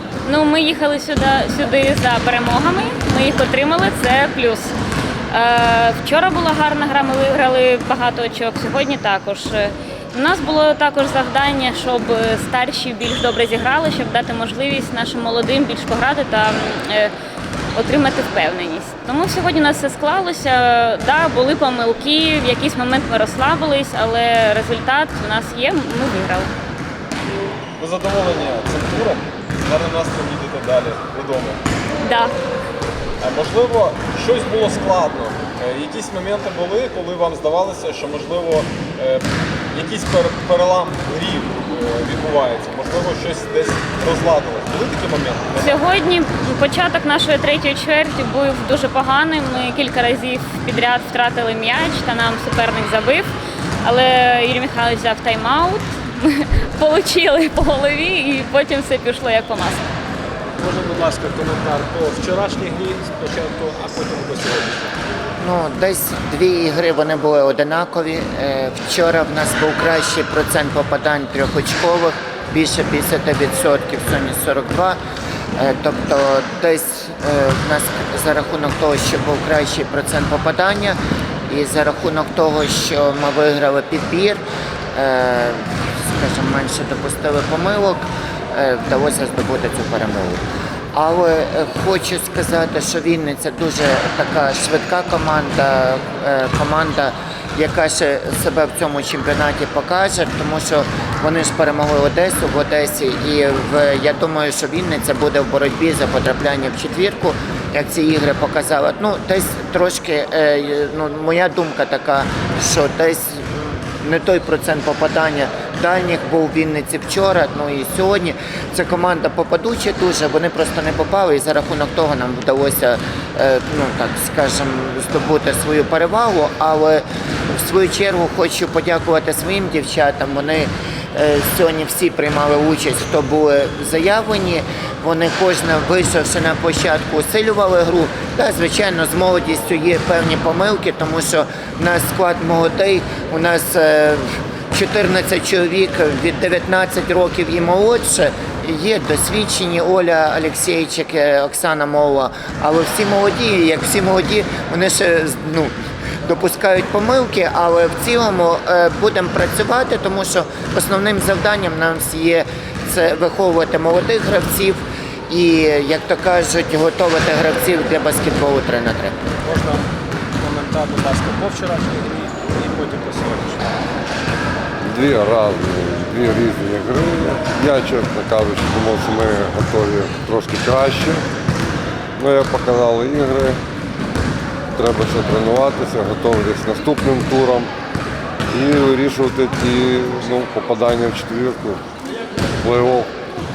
Ну, ми їхали сюди, сюди за перемогами. Ми їх отримали. Це плюс. Е, вчора була гарна гра, ми виграли багато очок. Сьогодні також. Е, У нас було також завдання, щоб е, старші більш добре зіграли, щоб дати можливість нашим молодим більш пограти та е, отримати впевненість. Тому сьогодні у нас все склалося. Да, були помилки, в якийсь момент ми розслабились, але результат у нас є. Ми виграли. Ви задоволені цим туром? Зараз нас їдете далі додому. Да. А можливо, щось було складно. Е, Якісь моменти були, коли вам здавалося, що можливо е, якийсь пер- перелам в грі е, відбувається, можливо, щось десь розладилось. Були такі моменти? Сьогодні початок нашої третьої чверті був дуже поганим. Ми кілька разів підряд втратили м'яч та нам суперник забив. Але Юрій Михайлович взяв тайм-аут, ми отримали по голові і потім все пішло як по маслу. Може, будь ласка, коментар по вчорашній грі спочатку, а потім до сьогоднішньої. Ну, десь дві ігри вони були одинакові. Е, Вчора в нас був кращий процент попадань трьохочкових, більше 50%, сьогодні 42%. Е, Тобто десь е, в нас за рахунок того, що був кращий процент попадання, і за рахунок того, що ми виграли підбір, скажімо, менше допустили помилок, вдалося здобути цю перемогу. Але е, хочу сказати, що Вінниця дуже така швидка команда, е, команда, яка ще себе в цьому чемпіонаті покаже, тому що вони ж перемогли Одесу в Одесі, і в я думаю, що Вінниця буде в боротьбі за потрапляння в четвірку, як ці ігри показали. Ну, десь трошки, е, ну, моя думка така, що десь не той процент попадання дальніх був в Вінниці вчора, ну і сьогодні. Це команда попадуча дуже, вони просто не попали, і за рахунок того нам вдалося, е, ну так скажемо, здобути свою перевагу. Але в свою чергу хочу подякувати своїм дівчатам. Вони сьогодні всі приймали участь, хто були заявлені. Вони кожна вийшовши на площадку, усилювали гру. Та, звичайно, з молодістю є певні помилки, тому що в нас склад молодий, у нас е, 14 чоловік від 19 років і молодше. Є досвідчені Оля Олексійчик, е, Оксана Мова, але всі молоді, як всі молоді, вони ще ну, допускають помилки, але в цілому е, будемо працювати, тому що основним завданням нам є це виховувати молодих гравців і, як то кажуть, готувати гравців для баскетболу 3 на 3. Можна коментар, будь ласка, по вчорашній грі і потім по сьогоднішній. дві різні, дві різні гри. Я, чесно кажучи, думав, що ми готові трошки краще. Ну, як показали ігри, треба ще тренуватися, готуватися наступним туром і вирішувати ті ну, попадання в четвірку, плей-офф.